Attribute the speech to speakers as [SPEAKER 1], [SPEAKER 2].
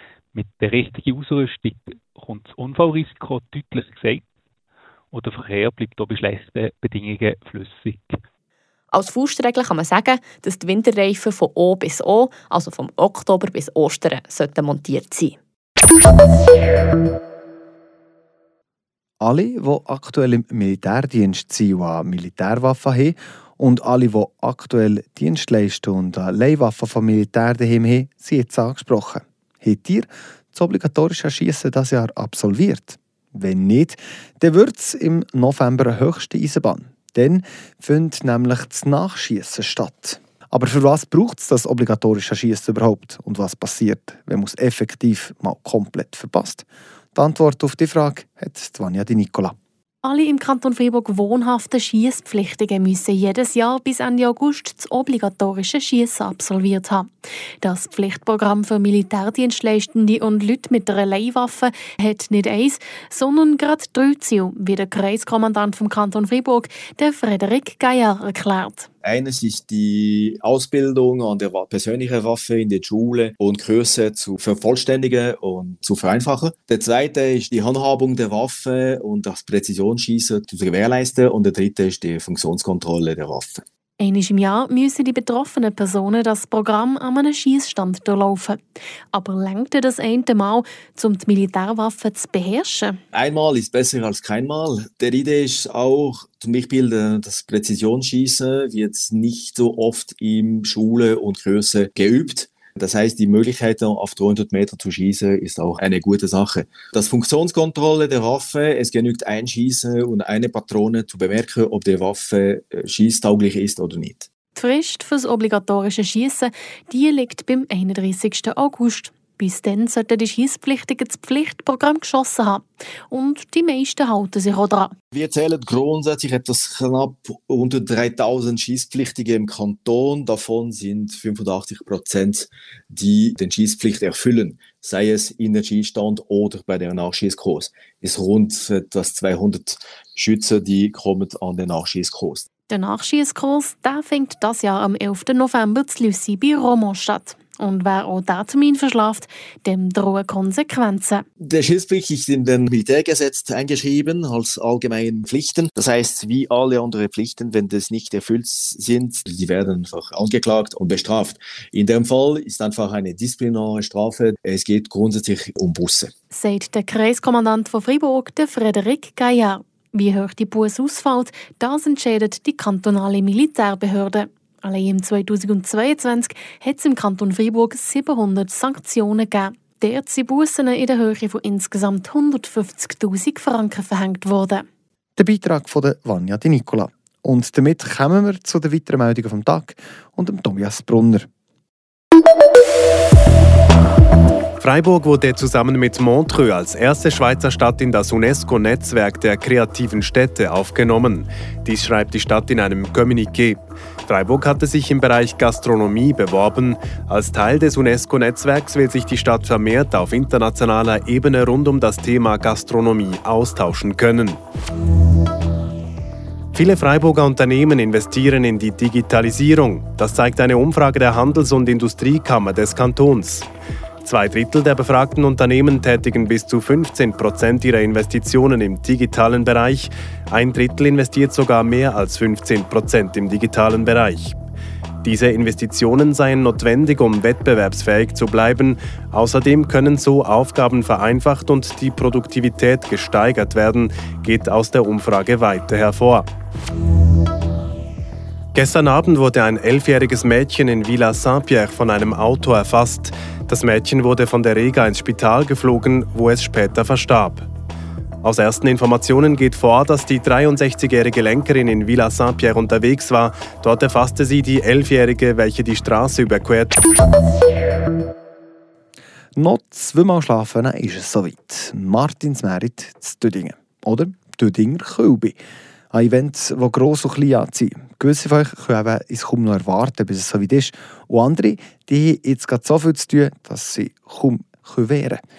[SPEAKER 1] Mit der richtigen Ausrüstung kommt das Unfallrisiko deutlich gesenkt und der Verkehr bleibt auch bei schlechten Bedingungen flüssig.
[SPEAKER 2] Als Faustregel kann man sagen, dass die Winterreifen von O bis O, also vom Oktober bis Ostern, sollten montiert sein.
[SPEAKER 3] Alle, die aktuell im Militärdienst sind und Militärwaffen haben, und alle, die aktuell Dienst leisten und Leihwaffen vom Militär daheim haben, sind jetzt angesprochen. Habt ihr das obligatorische Schießen das Jahr absolviert? Wenn nicht, dann wird es im November eine höchste Eisenbahn. Dann findet nämlich das Nachschießen statt. Aber für was braucht es das obligatorische Schießen überhaupt? Und was passiert, wenn man es effektiv mal komplett verpasst? Die Antwort auf die Frage hat Vanja Di Nicola.
[SPEAKER 4] Alle im Kanton Freiburg wohnhaften Schießpflichtigen müssen jedes Jahr bis Ende August das obligatorische Schießen absolviert haben. Das Pflichtprogramm für Militärdienstleistende und Leute mit einer Leihwaffe hat nicht eins, sondern gerade drei Ziele, wie der Kreiskommandant vom Kanton Freiburg, der Frederik Geier, erklärt.
[SPEAKER 5] Eines ist die Ausbildung an der persönlichen Waffe in der Schule und Kurse zu vervollständigen und zu vereinfachen. Der zweite ist die Handhabung der Waffe und das Präzisionsschießen zu gewährleisten. Und der dritte ist die Funktionskontrolle der Waffe.
[SPEAKER 4] Einmal im Jahr müssen die betroffenen Personen das Programm an einem Schießstand durchlaufen. Aber lenkt das eine Mal, um die Militärwaffe zu beherrschen?
[SPEAKER 5] Einmal ist besser als keinmal. Der Idee ist auch, zum Beispiel äh, das Präzisionsschießen wird nicht so oft in Schule und Kurse geübt. Das heißt, die Möglichkeit, auf 300 Meter zu schießen, ist auch eine gute Sache. Das Funktionskontrolle der Waffe, es genügt ein Schießen und eine Patrone zu bemerken, ob die Waffe äh, schießtauglich ist oder nicht.
[SPEAKER 4] Die Frist für das obligatorische Schießen liegt beim 31. August. Bis dann sollten die Schiesspflichtigen das Pflichtprogramm geschossen haben. Und die meisten halten sich auch daran.
[SPEAKER 5] Wir zählen grundsätzlich etwas knapp unter 3000 Schießpflichtige im Kanton. Davon sind 85 Prozent, die den Schießpflicht erfüllen, sei es in der Schießstand oder bei der Nachschießkurs. Es ist rund etwas 200 Schütze, die kommen an den Nachschießkurs.
[SPEAKER 4] Der Nachschießkurs der fängt das Jahr am 11. November zu Lucy bei Romont statt. Und wer auch diesen Termin verschlaft, dem drohen Konsequenzen.
[SPEAKER 5] Der Schießpflicht ist in den Militärgesetz eingeschrieben als allgemeine Pflichten. Das heißt, wie alle anderen Pflichten, wenn das nicht erfüllt sind, die werden einfach angeklagt und bestraft. In dem Fall ist einfach eine disziplinare Strafe. Es geht grundsätzlich um Busse.
[SPEAKER 4] Sagt der Kreiskommandant von Fribourg, der Frederik Gaillard. Wie hoch die Busse ausfällt, das entscheidet die kantonale Militärbehörde. Allein im 2022 hat es im Kanton Freiburg 700 Sanktionen gegeben. Dort sind Bussen in der Höhe von insgesamt 150.000 Franken verhängt worden.
[SPEAKER 3] Der Beitrag von der Vanja Di Nicola. Und damit kommen wir zu den weiteren Meldungen vom Tag und dem Tobias Brunner.
[SPEAKER 6] Freiburg wurde zusammen mit Montreux als erste Schweizer Stadt in das UNESCO-Netzwerk der kreativen Städte aufgenommen. Dies schreibt die Stadt in einem Kommuniqué. Freiburg hatte sich im Bereich Gastronomie beworben. Als Teil des UNESCO-Netzwerks will sich die Stadt vermehrt auf internationaler Ebene rund um das Thema Gastronomie austauschen können. Viele Freiburger Unternehmen investieren in die Digitalisierung. Das zeigt eine Umfrage der Handels- und Industriekammer des Kantons. Zwei Drittel der befragten Unternehmen tätigen bis zu 15 Prozent ihrer Investitionen im digitalen Bereich. Ein Drittel investiert sogar mehr als 15 Prozent im digitalen Bereich. Diese Investitionen seien notwendig, um wettbewerbsfähig zu bleiben. Außerdem können so Aufgaben vereinfacht und die Produktivität gesteigert werden, geht aus der Umfrage weiter hervor. Gestern Abend wurde ein elfjähriges Mädchen in Villa Saint-Pierre von einem Auto erfasst. Das Mädchen wurde von der Rega ins Spital geflogen, wo es später verstarb. Aus ersten Informationen geht vor, dass die 63-jährige Lenkerin in Villa Saint-Pierre unterwegs war. Dort erfasste sie die 11-jährige, welche die Straße überquert.
[SPEAKER 3] Noch zweimal schlafen, ist es soweit. Martins Merit zu Düdingen. Oder Düdinger Kölbi. Ein Event, das gross und klein anzieht. Gewisse von euch können es kaum noch erwarten, bis es so weit ist. Und andere, die haben jetzt gerade so viel zu tun, dass sie kaum wehren können.